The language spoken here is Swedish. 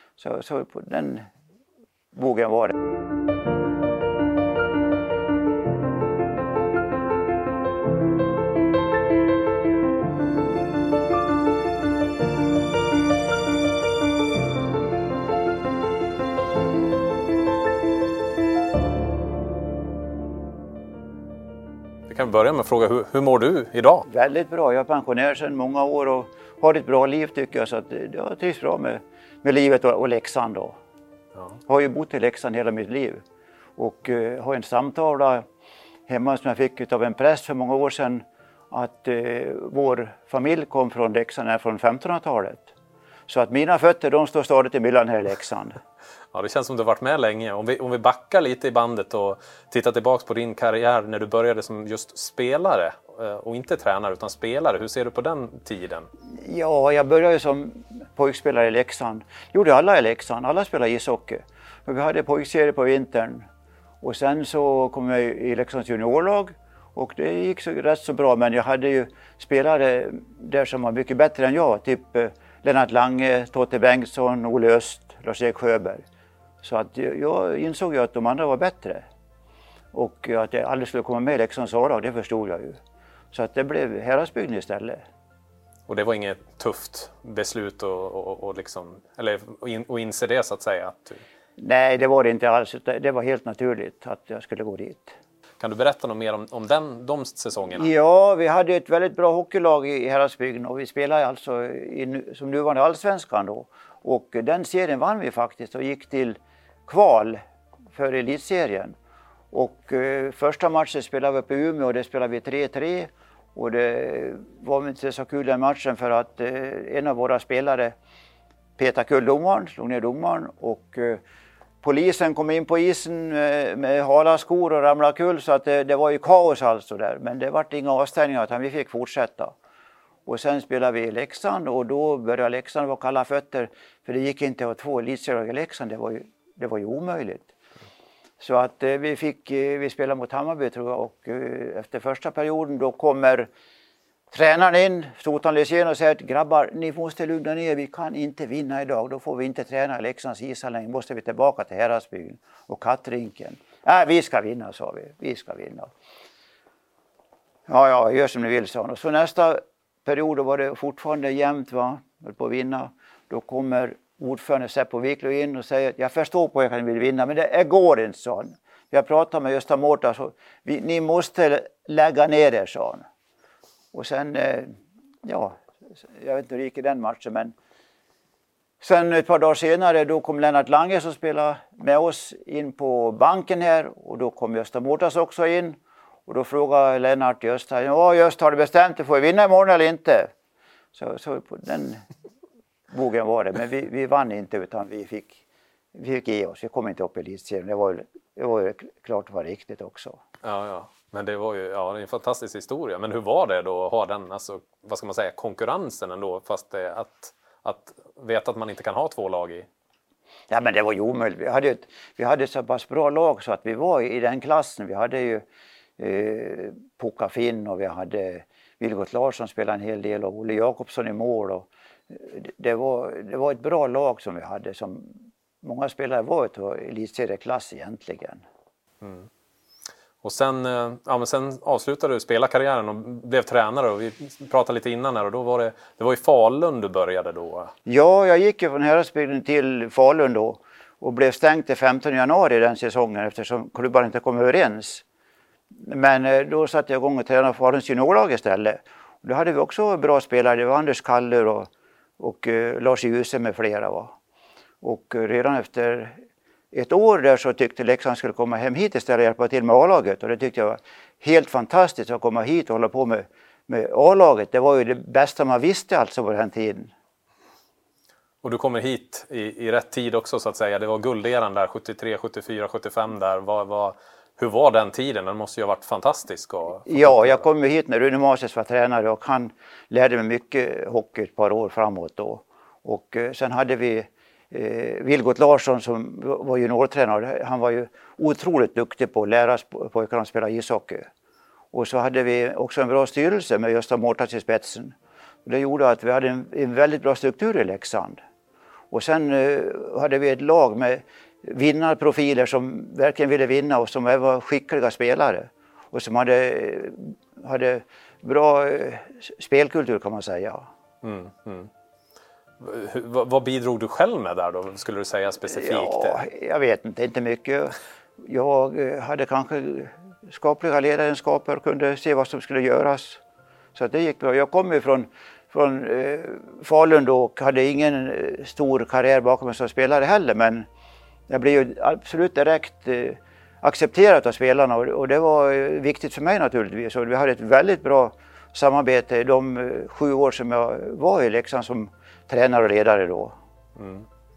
Så, så på den bogen var det. Kan börja med att fråga, hur, hur mår du idag? Väldigt bra. Jag är pensionär sedan många år och har ett bra liv tycker jag. Så att jag trivs bra med, med livet och, och Leksand. Då. Ja. Jag har ju bott i Leksand hela mitt liv och uh, har en samtal hemma som jag fick av en präst för många år sedan att uh, vår familj kom från Leksand från 1500-talet. Så att mina fötter de står stadigt i myllan här i Leksand. Ja, det känns som du har varit med länge. Om vi, om vi backar lite i bandet och tittar tillbaks på din karriär när du började som just spelare eh, och inte tränare utan spelare. Hur ser du på den tiden? Ja, jag började som pojkspelare i Leksand. gjorde alla i Leksand, alla spelade ishockey. Men vi hade pojkserie på vintern och sen så kom jag i Leksands juniorlag och det gick så, rätt så bra men jag hade ju spelare där som var mycket bättre än jag. Typ eh, Lennart Lange, Totte Bengtsson, Olle Öst, Lars-Erik Sjöberg. Så att jag insåg ju att de andra var bättre. Och att jag aldrig skulle komma med i Leksands A-lag, det förstod jag ju. Så att det blev Häradsbygden istället. Och det var inget tufft beslut och, och, och liksom, eller att inse det så att säga? Att... Nej, det var det inte alls. Det var helt naturligt att jag skulle gå dit. Kan du berätta något mer om, om den, de säsongerna? Ja, vi hade ett väldigt bra hockeylag i Häradsbygden och vi spelade alltså i, som nuvarande allsvenskan då. Och den serien vann vi faktiskt och gick till kval för elitserien. Och eh, första matchen spelade vi uppe i Umeå och det spelade vi 3-3. Och det var inte så kul den matchen för att eh, en av våra spelare petade kull domaren, slog ner domaren och eh, polisen kom in på isen med, med hala skor och ramlade kull så att det, det var ju kaos alltså där. Men det vart inga avstängningar utan vi fick fortsätta. Och sen spelade vi i Leksand och då började Leksand vara kalla fötter. För det gick inte att ha två elitserier i Leksand, det var ju, det var ju omöjligt. Så att eh, vi fick, eh, vi spelade mot Hammarby tror jag och eh, efter första perioden då kommer tränaren in, Sotan Lysén och säger att grabbar ni måste lugna ner vi kan inte vinna idag. Då får vi inte träna i Leksands ishall längre, måste vi tillbaka till Häradsbyn och Kattrinken. Nej, vi ska vinna sa vi, vi ska vinna. Ja, ja, gör som ni vill sa han. Och så nästa period då var det fortfarande jämnt va, höll på att vinna. Då kommer ordförande Seppo Wiklund in och säger att jag förstår på att ni vill vinna men det går inte sa han. Jag pratade med Gösta Mårta så alltså, vi, ni måste lägga ner er sa han. Och sen, eh, ja, jag vet inte hur det gick i den matchen men Sen ett par dagar senare då kom Lennart Lange som spelade med oss in på banken här och då kom Gösta Mårtas också in. Och då frågade Lennart Gösta, ja Gösta har du bestämt dig, får vi vinna imorgon eller inte? Så, så på den bogen var det, men vi, vi vann inte utan vi fick, vi fick ge oss. Vi kom inte upp i elitserien, det var, det var ju klart det var riktigt också. Ja, ja. Men det var ju ja, en fantastisk historia. Men hur var det då att ha den, alltså, vad ska man säga, konkurrensen ändå, fast det, att, att veta att man inte kan ha två lag i Ja men det var ju omöjligt. Vi hade, ett, vi hade så pass bra lag så att vi var i den klassen. Vi hade ju eh, Pukka Finn och vi hade Vilgot Larsson spelade en hel del och Olle Jakobsson i mål. Och det, var, det var ett bra lag som vi hade som många spelare var av elitserieklass egentligen. Mm. Och sen, eh, ja, men sen avslutade du spelarkarriären och blev tränare och vi pratade lite innan här och då var det, det var i Falun du började då? Ja, jag gick ju från Häradsbygden till Falun då och blev stängd till 15 januari den säsongen eftersom klubbarna inte kom överens. Men eh, då satte jag igång och tränade Faluns juniorlag istället. Då hade vi också bra spelare, det var Anders Kaller och, och eh, Lars Djuse med flera. Va? Och eh, redan efter ett år där så tyckte Leksand skulle komma hem hit istället och hjälpa till med A-laget och det tyckte jag var helt fantastiskt att komma hit och hålla på med, med A-laget. Det var ju det bästa man visste alltså på den tiden. Och du kommer hit i, i rätt tid också så att säga. Det var gulderan där 73, 74, 75 där. Var, var, hur var den tiden? Den måste ju ha varit fantastisk. Och... Ja, jag kom hit när Rune Mases var tränare och han lärde mig mycket hockey ett par år framåt då. Och eh, sen hade vi eh, Vilgot Larsson som var juniortränare, han var ju otroligt duktig på att lära pojkarna att spela ishockey. Och så hade vi också en bra styrelse med Gösta Mårtas i spetsen. Det gjorde att vi hade en, en väldigt bra struktur i Leksand. Och sen eh, hade vi ett lag med vinnarprofiler som verkligen ville vinna och som var skickliga spelare. Och som hade, hade bra eh, spelkultur kan man säga. Mm, mm. Vad bidrog du själv med där då, skulle du säga specifikt? Ja, jag vet inte, inte mycket. Jag eh, hade kanske skapliga ledaregenskaper och kunde se vad som skulle göras. Så det gick bra. Jag kom ju från, från eh, Falun då och hade ingen eh, stor karriär bakom mig som spelare heller men jag blev ju absolut direkt eh, accepterad av spelarna och, det var eh, viktigt för mig naturligtvis. Och vi hade ett väldigt bra samarbete de eh, sju år som jag var i Leksand som tränare och ledare då. Mm.